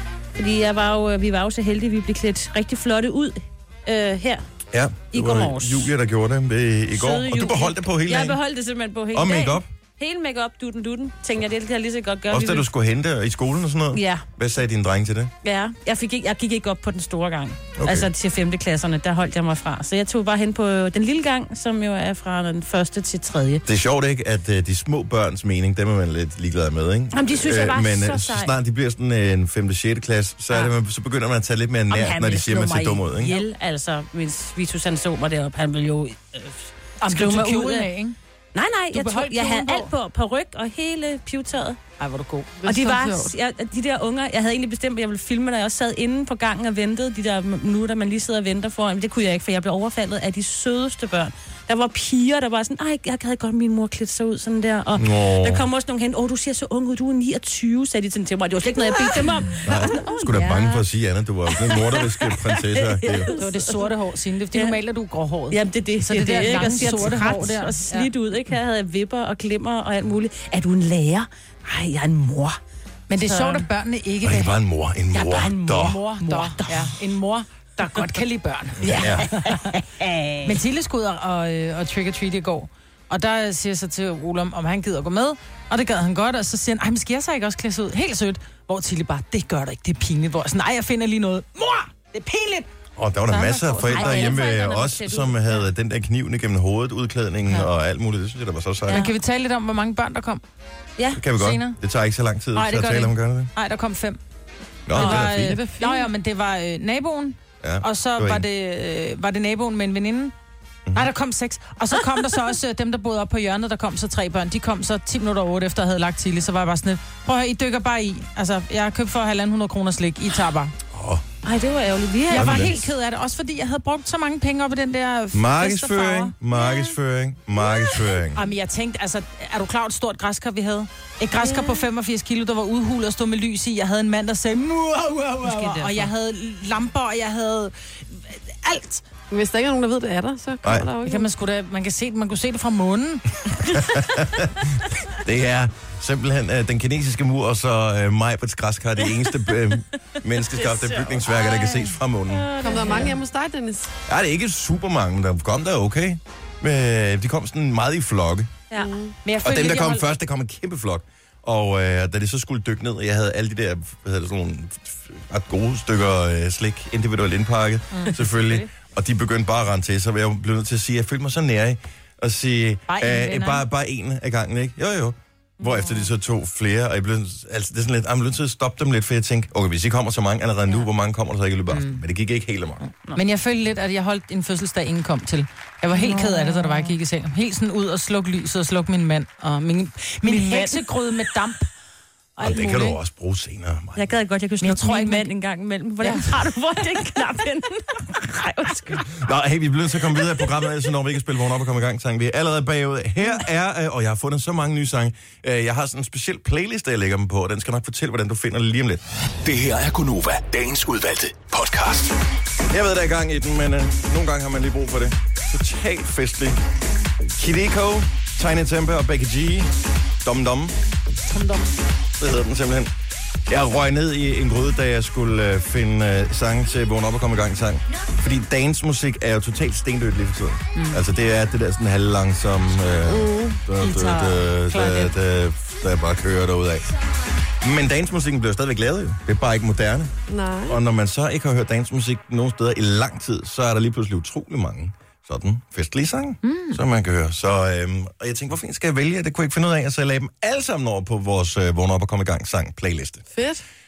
Fordi jeg var jo, øh, vi var jo så heldige, at vi blev klædt rigtig flotte ud øh, her. Ja, I det går var morges. Julia, der gjorde det ved, i går, Søde og du Julie. beholdt det på hele Jeg dagen. beholdt det simpelthen på hele Og dagen. makeup. Hele makeup, dutten, dutten. Tænkte jeg, det kan jeg lige så godt gøre. Også da Vi- du skulle hente i skolen og sådan noget. Ja, Hvad sagde din dreng til det? ja. Jeg, fik ikke, jeg gik ikke op på den store gang. Okay. Okay. Altså til 5. klasserne, der holdt jeg mig fra. Så jeg tog bare hen på den lille gang, som jo er fra den første til tredje. Det er sjovt ikke, at øh, de små børns mening, dem er man lidt ligeglad med, ikke? Jamen, de synes jeg bare men, så øh, sej. snart de bliver sådan øh, en 5. 6. klasse, så, er Ja. det, man, så begynder man at tage lidt mere Om nært, han når de ville siger, slå man ser mig dum ud, ikke? ihjel, altså, hvis Vitus han så mig deroppe, han ville jo... Øh, Om slå du mig tog ud kjolen af- af, ikke? Nej, nej, jeg, tog, beholdt jeg havde kjolen på? alt på, på ryg og hele pivtøjet. Ej, hvor er du god. Og de, så var, sjovt. jeg, de der unger, jeg havde egentlig bestemt, at jeg ville filme, når jeg også sad inde på gangen og ventede de der minutter, man lige sidder og venter foran. Men det kunne jeg ikke, for jeg blev overfaldet af de sødeste børn. Der var piger, der var sådan, ej, jeg havde godt min mor klædt sig ud sådan der. Og Nå. der kom også nogle hen, åh, du ser så ung ud, du er 29, sagde de sådan til mig. Det var slet ikke noget, jeg bedte dem om. Nej, skulle da ja. bange for at sige, Anna, du var sådan en morderiske prinsesse. Det var det sorte hår, Signe. Det er fordi, Ja. normalt er du gråhåret. Jamen, det er det. Så det der ikke? lange Og ser sorte træt hår der. Og slidt ud, ikke? Her havde jeg vipper og glimmer og alt muligt. Er du en lærer? Nej, jeg er en mor. Men det er Så- sjovt, at børnene ikke Og vil ikke bare en mor, en Jeg er mor. bare en mor, der. mor, der. Ja, en mor, der godt kan lide børn. Ja. Men Tilly skulle ud og, og, øh, og trick or treat i går. Og der siger jeg så til Ole, om- om han gider at gå med. Og det gad han godt, og så siger han, ej, men skal jeg så ikke også klæde sig ud? Helt sødt. Hvor Tilly bare, det gør du ikke, det er pinligt. Hvor jeg sådan, nej, jeg finder lige noget. Mor, det er pinligt. Og der var der Samme masser af skole. forældre Ej, alle hjemme ved forældrene var os, klædt ud. som havde den der kniven gennem hovedet, udklædningen og alt muligt. Det synes jeg, der var så sejt. Men kan vi tale lidt om, hvor mange børn der kom? Ja. Det kan vi senere? godt. Det tager ikke så lang tid Nej, det at gør tale det om, gør det det? Nej, der kom fem. Nå, det var, er da øh, fint. da fint. Nå ja, men det var øh, naboen, Ja. og så det var var en. Mhm. det, øh, var det naboen med en veninde. Mm-hmm. Nej, der kom seks. Og så kom der så også øh, dem, der boede op på hjørnet, der kom så tre børn. De kom så 10 minutter over otte, efter jeg havde lagt tidligt. Så var jeg bare sådan lidt, prøv at høre, I dykker bare i. Altså, jeg har købt for 1.500 kroner slik. I tager bare. Åh, Ej, det var ærgerligt. Vi Jeg er... var det. helt ked af det, også fordi jeg havde brugt så mange penge op i den der fest og farver. Markedsføring, markedsføring, markedsføring. Jamen, jeg tænkte, altså, er du klar over, hvor stort græskar vi havde? Et græskar på 85 kilo, der var udhulet og stod med lys i. Jeg havde en mand, der sagde, "Mua, mua, mua, mua," og jeg havde lamper, og jeg havde alt. Men Hvis der ikke er nogen, der ved, det er der, så Nej. kommer der jo Det ikke. kan man, sgu da, man, kan se, man kunne se det fra månen. Det er simpelthen øh, den kinesiske mur, og så øh, Majbrits græskar, det eneste øh, menneskeskabte bygningsværker, der kan ses fra månen. nogen. Kom der mange hjemme hos dig, Dennis? Ja, det er ikke super mange, men der kom der okay. Øh, de kom sådan meget i flokke. Ja. Men jeg Og dem, lidt, der jeg kom holdt- først, der kom en kæmpe flok. Og øh, da det så skulle dykke ned, og jeg havde alle de der, hvad hedder det, sådan nogle ret gode stykker øh, slik, individuelt indpakket, mm. selvfølgelig. Og de begyndte bare at rende til, så jeg blev nødt til at sige, at jeg følte mig så nær og sige, Bare én bare, øh, venner, bare, bare en af gangen, ikke? Jo, jo. Hvor efter de så tog flere, og jeg blev, altså, det er sådan lidt, ah, jeg blev nødt til at stoppe dem lidt, for jeg tænkte, okay, hvis I kommer så mange allerede nu, hvor mange kommer der så ikke i Mm. løbet af aftenen? Men det gik ikke helt amok. Men jeg følte lidt, at jeg holdt en fødselsdag, ingen kom til. Jeg var helt ked af det, da der var, jeg gik i seng. Helt sådan ud og slukke lyset og slukke min mand. Og min, min, min heksegryde med damp. Og alt det kan du muligt. også bruge senere, Maja. Jeg gad godt, jeg kunne Men jeg slukke tror min ikke, man- mand en gang imellem. Hvordan har du hvor er den knap henne? Nej, undskyld. Nå, hey, vi bliver nødt til at komme videre i programmet, ellers så når vi ikke at spille vågen op og komme i gang sang. Vi er allerede bagud. Her er, øh, og jeg har fundet så mange nye sange. Øh, Jeg har sådan en speciel playlist, der jeg lægger dem på, og den skal nok fortælle, hvordan du finder det lige om lidt. Det her er Gunova, dagens udvalgte podcast. Jeg ved, der er gang i den, men øh, nogle gange har man lige brug for det. Totalt festlig. Kideko, Tiny Temper og Becky G. Dom Dom. Dom Dom. Det hedder den simpelthen. Jeg røg ned i en gryde, da jeg skulle øh, finde øh, sange til Vågn op og komme i gang sang. Fordi dansmusik er jo totalt stendødt lige for tiden. Mm. Altså det er det der sådan halvlangsomme... Øh, da, da, guitar, da, da, klarinet. da, der bare kører derudad. Men dansmusikken bliver stadigvæk lavet jo. Det er bare ikke moderne. Nej. Og når man så ikke har hørt dansmusik nogen steder i lang tid, så er der lige pludselig utrolig mange sådan festlige sange, mm. som man kan høre. Så, øhm, og jeg tænkte, hvorfor en skal jeg vælge? Det kunne jeg ikke finde ud af, og så lagde jeg dem alle sammen over på vores øh, Vågn op og komme i gang sang playliste. Fedt.